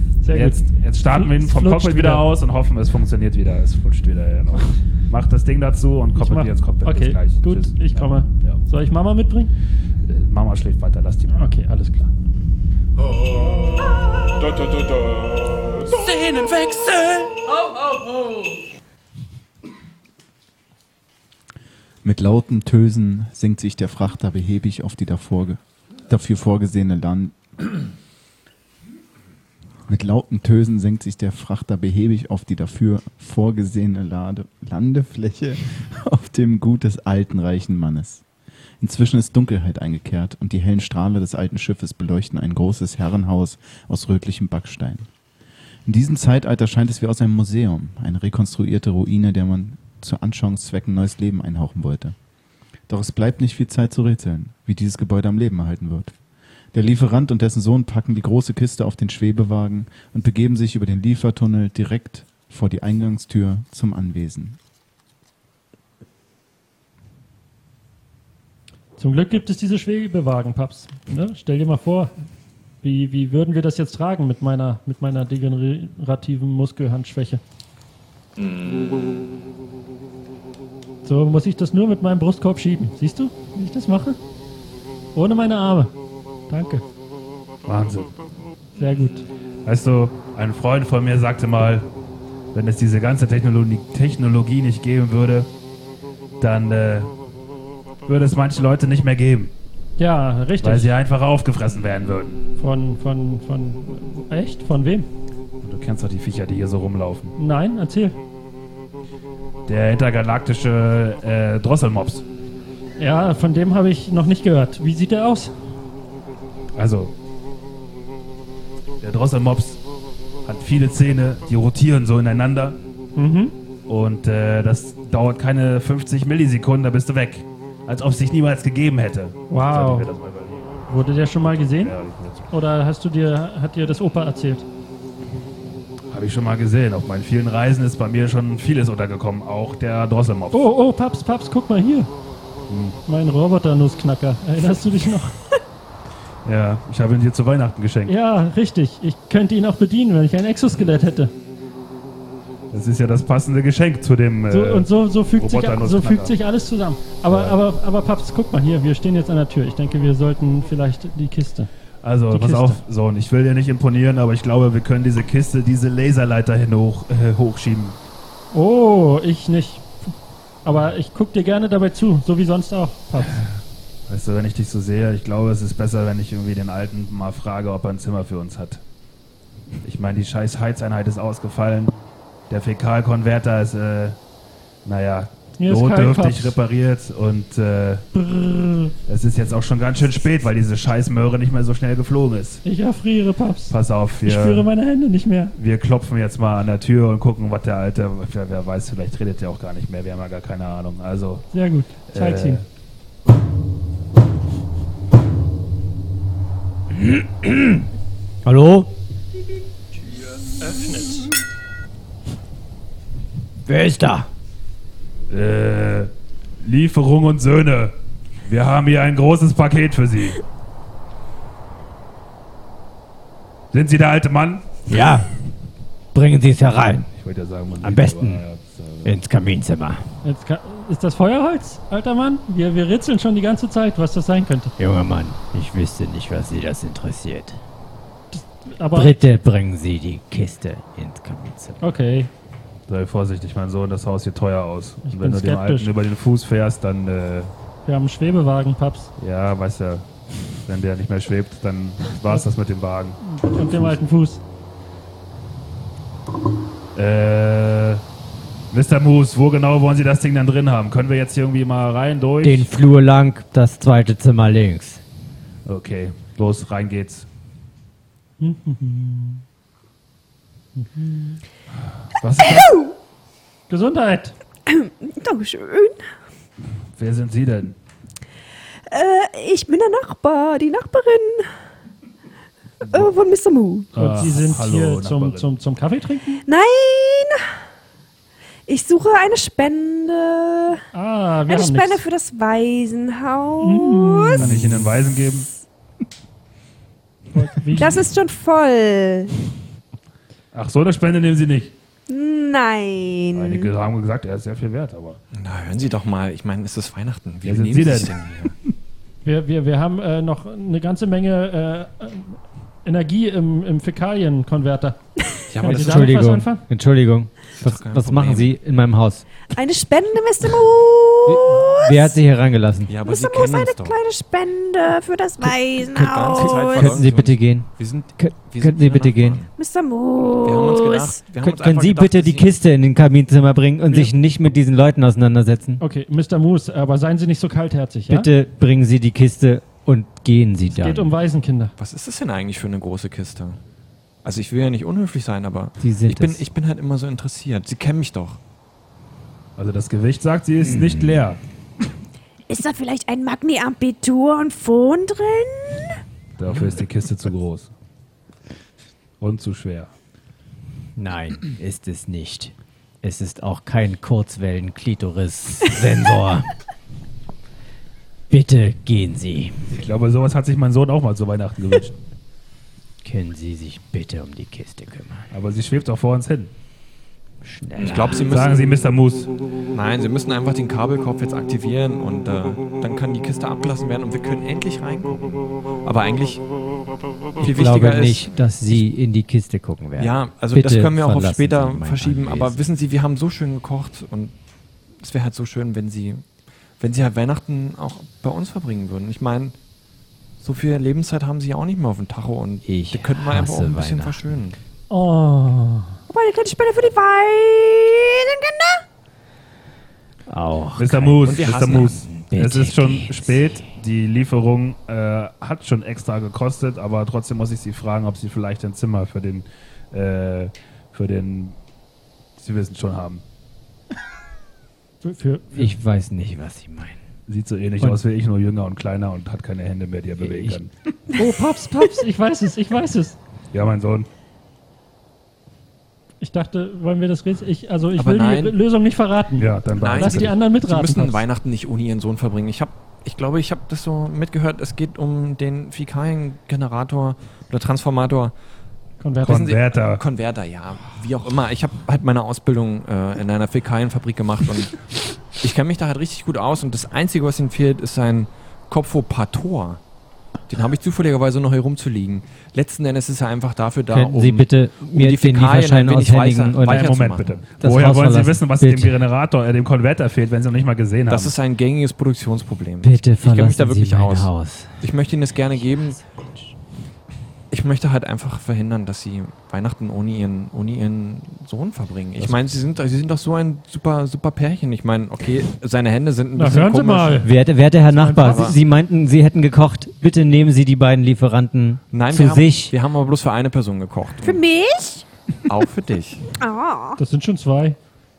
sehr jetzt, gut. jetzt starten wir ihn Es vom flutscht Cockpit wieder wieder. aus und hoffen, es funktioniert wieder. Es flutscht wieder. Genau. Mach das Ding dazu und Ich koppelt mach- dir ins Cockpit. Okay, Bis gleich. gut, Tschüss. ich komme. Ja. Soll ich Mama mitbringen? Äh, Mama schläft weiter, lass die mal. Okay, alles klar. Mit lauten Tösen sinkt sich der Frachter behäbig auf die davor, ge- dafür vorgesehene Land. Mit lauten Tösen senkt sich der Frachter behäbig auf die dafür vorgesehene Lade Landefläche auf dem Gut des alten reichen Mannes. Inzwischen ist Dunkelheit eingekehrt und die hellen Strahle des alten Schiffes beleuchten ein großes Herrenhaus aus rötlichem Backstein. In diesem Zeitalter scheint es wie aus einem Museum, eine rekonstruierte Ruine, der man zu Anschauungszwecken neues Leben einhauchen wollte. Doch es bleibt nicht viel Zeit zu rätseln, wie dieses Gebäude am Leben erhalten wird. Der Lieferant und dessen Sohn packen die große Kiste auf den Schwebewagen und begeben sich über den Liefertunnel direkt vor die Eingangstür zum Anwesen. Zum Glück gibt es diese Schwebewagen, Paps. Ne? Stell dir mal vor, wie, wie würden wir das jetzt tragen mit meiner, mit meiner degenerativen Muskelhandschwäche? So muss ich das nur mit meinem Brustkorb schieben. Siehst du, wie ich das mache? Ohne meine Arme. Danke. Wahnsinn. Sehr gut. Weißt du, ein Freund von mir sagte mal, wenn es diese ganze Technologie, Technologie nicht geben würde, dann äh, würde es manche Leute nicht mehr geben, Ja, richtig. weil sie einfach aufgefressen werden würden. Von, von, von. Echt? Von wem? Und du kennst doch die Viecher, die hier so rumlaufen. Nein, erzähl. Der intergalaktische äh, Drosselmops. Ja, von dem habe ich noch nicht gehört. Wie sieht er aus? Also, der Drosselmops hat viele Zähne, die rotieren so ineinander. Mhm. Und äh, das dauert keine 50 Millisekunden, da bist du weg. Als ob es dich niemals gegeben hätte. Wow. Sollte ich mir das mal überlegen. Wurde der schon mal gesehen? Ja, hab ich mir jetzt- Oder hast du dir, hat dir das Opa erzählt? Habe ich schon mal gesehen. Auf meinen vielen Reisen ist bei mir schon vieles untergekommen. Auch der Drosselmops. Oh, oh, Paps, Paps, guck mal hier. Hm. Mein Roboter-Nussknacker. Erinnerst du dich noch? Ja, ich habe ihn dir zu Weihnachten geschenkt. Ja, richtig. Ich könnte ihn auch bedienen, wenn ich ein Exoskelett hätte. Das ist ja das passende Geschenk zu dem. So, äh, und so, so, fügt sich, so Roboter-Nussknacker. fügt sich alles zusammen. Aber, Ja. aber, aber, Paps, guck mal hier. Wir stehen jetzt an der Tür. Ich denke, wir sollten vielleicht die Kiste. also, die pass Kiste. auf, Sohn. Ich will dir nicht imponieren, aber ich glaube, wir können diese Kiste, diese Laserleiter hin hoch, äh, hochschieben. Oh, ich nicht. Aber ich guck dir gerne dabei zu, so wie sonst auch, Paps. Weißt du, wenn ich dich so sehe, ich glaube, es ist besser, wenn ich irgendwie den Alten mal frage, ob er ein Zimmer für uns hat. Ich meine, die scheiß Heizeinheit ist ausgefallen. Der Fäkalkonverter ist, äh, naja, Hier ist notdürftig kein Platz. repariert und äh, es ist jetzt auch schon ganz schön spät, weil diese scheiß Möhre nicht mehr so schnell geflogen ist. Ich erfriere, Paps. Pass auf, Ich führe wir, meine Hände nicht mehr. wir klopfen jetzt mal an der Tür und gucken, was der Alte, wer, wer weiß, vielleicht redet der auch gar nicht mehr, wir haben ja gar keine Ahnung. Also, Sehr gut. Zeig's Äh, ihm. Hallo? Wer ist da? Äh, Lieferung und Söhne. Wir haben hier ein großes Paket für Sie. Sind Sie der alte Mann? Ja. Bringen Sie es herein Ich wollte ja sagen, man Am besten. äh, ins Kaminzimmer. Jetzt ka- ist das Feuerholz, alter Mann? Wir, wir ritzeln schon die ganze Zeit, was das sein könnte. Junger Mann, ich wüsste nicht, was Sie das interessiert. Aber Bitte bringen Sie die Kiste ins Kaminzimmer. okay, Sei vorsichtig, mein Sohn, das Haus sieht teuer aus. Ich Und bin wenn du dem skeptisch. Alten über den Fuß fährst, dann, äh, wir haben einen Schwebewagen, Paps, ja, weißt du, wenn der nicht mehr schwebt, dann war's das mit dem Wagen. und dem alten Fuß. Äh, Mr. Moose, wo genau wollen Sie das Ding dann drin haben? Können wir jetzt hier irgendwie mal rein, durch? Den Flur lang, das zweite Zimmer links. Okay, los, rein geht's. Was ist das? Gesundheit! Dankeschön. Wer sind Sie denn? Äh, ich bin der Nachbar, die Nachbarin äh, von Mr. Moo. Und Sie sind Ah, hallo, hier zum, Nachbarin. zum, zum Kaffee trinken? Nein! Ich suche eine Spende. Ah, wir Eine haben Spende nichts. für das Waisenhaus. Hm, Kann ich Ihnen Weisen geben? Wie- Das ist schon voll. Ach, so eine Spende nehmen Sie nicht. Nein. Einige haben gesagt, er ist sehr viel wert, aber. Mhm. Na, hören Sie doch mal. Ich meine, es ist Weihnachten. Wie Wer sind benehmen Sie sich denn? hier? Wir, wir, wir haben äh, noch eine ganze Menge äh, Energie im, im Fäkalienkonverter. Ja, aber Sie das ist schon sagen- Äh, Entschuldigung, was anfangen? Entschuldigung. doch Was, kein was machen Sie Problem. in meinem Haus? Eine Spende, Mr. Moos. Wer hat Sie hier reingelassen? ja, aber Sie Mr. Moos, kennen eine uns doch. kleine Spende für das Zeit Waisenhaus. Könnten Sie Versorgen Sie bitte uns. gehen? Wir sind, Kö- wir Könnten sind Sie Ihre bitte gehen? Nachbarn. Wir Mr. haben uns gedacht, wir haben Moos. Kön uns können einfach Sie gedacht, bitte dass die Kiste in den Kaminzimmer bringen und sich nicht mit diesen Leuten auseinandersetzen? Okay, Mr. Moose, aber seien Sie nicht so kaltherzig, ja? Bitte bringen Sie die Kiste und gehen Sie Geht dann. um Waisenkinder. Was ist das denn eigentlich für eine große Kiste? Also ich will ja nicht unhöflich sein, aber Sie sind ich, bin, es. ich bin halt immer so interessiert. Sie kennen mich doch. Also das Gewicht sagt, sie ist Mhm. nicht leer. Ist da vielleicht ein Magni-Ampitur und Phon drin? Dafür ist die Kiste zu groß. Und zu schwer. Nein, ist es nicht. Es ist auch kein Kurzwellen-Klitoris-Sensor. bitte gehen Sie. Ich glaube, sowas hat sich mein Sohn auch mal zu Weihnachten gewünscht. Können Sie sich bitte um die Kiste kümmern? Aber sie schwebt doch vor uns hin. Schneller. Ich glaube, Sie müssen. Sagen Sie, Mr. Moose. Nein, Sie müssen einfach den Kabelkopf jetzt aktivieren und äh, dann kann die Kiste abgelassen werden und wir können endlich reingucken. Aber eigentlich viel ich glaube wichtiger ist. nicht, dass Sie in die Kiste gucken werden. Ja, also das Bitte können wir auch auf verlassen später Sie mein verschieben. Aber Anwesen. wissen Sie, wir haben so schön gekocht und es wäre halt so schön, wenn Sie, wenn Sie halt Weihnachten auch bei uns verbringen würden. Ich meine, so viel Lebenszeit haben Sie ja auch nicht mehr auf dem Tacho und Ich da könnten wir einfach auch ein hasse bisschen Weihnachten. verschönen. Oh. Oh, eine kleine Spende für die Waisenkinder? auch. Mr. kein- Moose, Und wir Mr. hassen Moose. ihn. Es ist Bitte schon geht's. spät. Die Lieferung äh, hat schon extra gekostet, aber trotzdem muss ich Sie fragen, ob Sie vielleicht ein Zimmer für den, äh, für den, Sie wissen schon haben. Für, für, Ich weiß nicht, was Sie meinen. Sieht so ähnlich Und- aus wie ich, nur jünger und kleiner und hat keine Hände mehr, die er bewegen Ich- kann. oh, Paps, Paps, ich weiß es, ich weiß es. Ja, mein Sohn. Ich dachte, wollen wir das Rätsel? Ich, also ich Aber will nein. die Lösung nicht verraten. Ja, dann Nein, Lass Sie- die anderen Sie mitraten. müssen Paps. Weihnachten nicht ohne Ihren Sohn verbringen. Ich habe, ich glaube, ich habe das so mitgehört. Es geht um den Fäkaliengenerator oder Transformator. Konverter. Wissen Sie- Konverter. Konverter, ja. Wie auch immer. Ich habe halt meine Ausbildung äh, in einer Fäkalienfabrik gemacht und ich kenne mich da halt richtig gut aus und das Einzige, was ihm fehlt, ist sein Kopfopator. Den habe ich zufälligerweise noch hier rumzuliegen. Letzten Endes ist er einfach dafür da, um Könnten Sie bitte mir die den Fäkalien Lieferschein ein wenig aushändigen weicher- und weicher- Moment zu bitte. machen. Das Woher wollen Haus Sie verlassen. wissen, was Bitte. dem Generator, äh, dem Konverter fehlt, wenn Sie noch nicht mal gesehen haben? das ist ein gängiges Produktionsproblem. bitte ich kenne mich da verlassen wirklich Sie mein aus. Haus. Ich möchte Ihnen das gerne geben. Ich möchte halt einfach verhindern, dass Sie Weihnachten ohne Ihren, ohne ihren Sohn verbringen. Ich meine, Sie sind, Sie sind doch so ein super, super Pärchen. Ich meine, okay, seine Hände sind ein Na, bisschen hören Sie komisch. mal. Werte, werte Herr Nachbar, Papa. Sie, Sie meinten, Sie hätten gekocht. Bitte nehmen Sie die beiden Lieferanten Nein, zu wir Haben, sich. wir haben aber bloß für eine Person gekocht. Für mich? Auch für dich. Ah. Das sind schon zwei.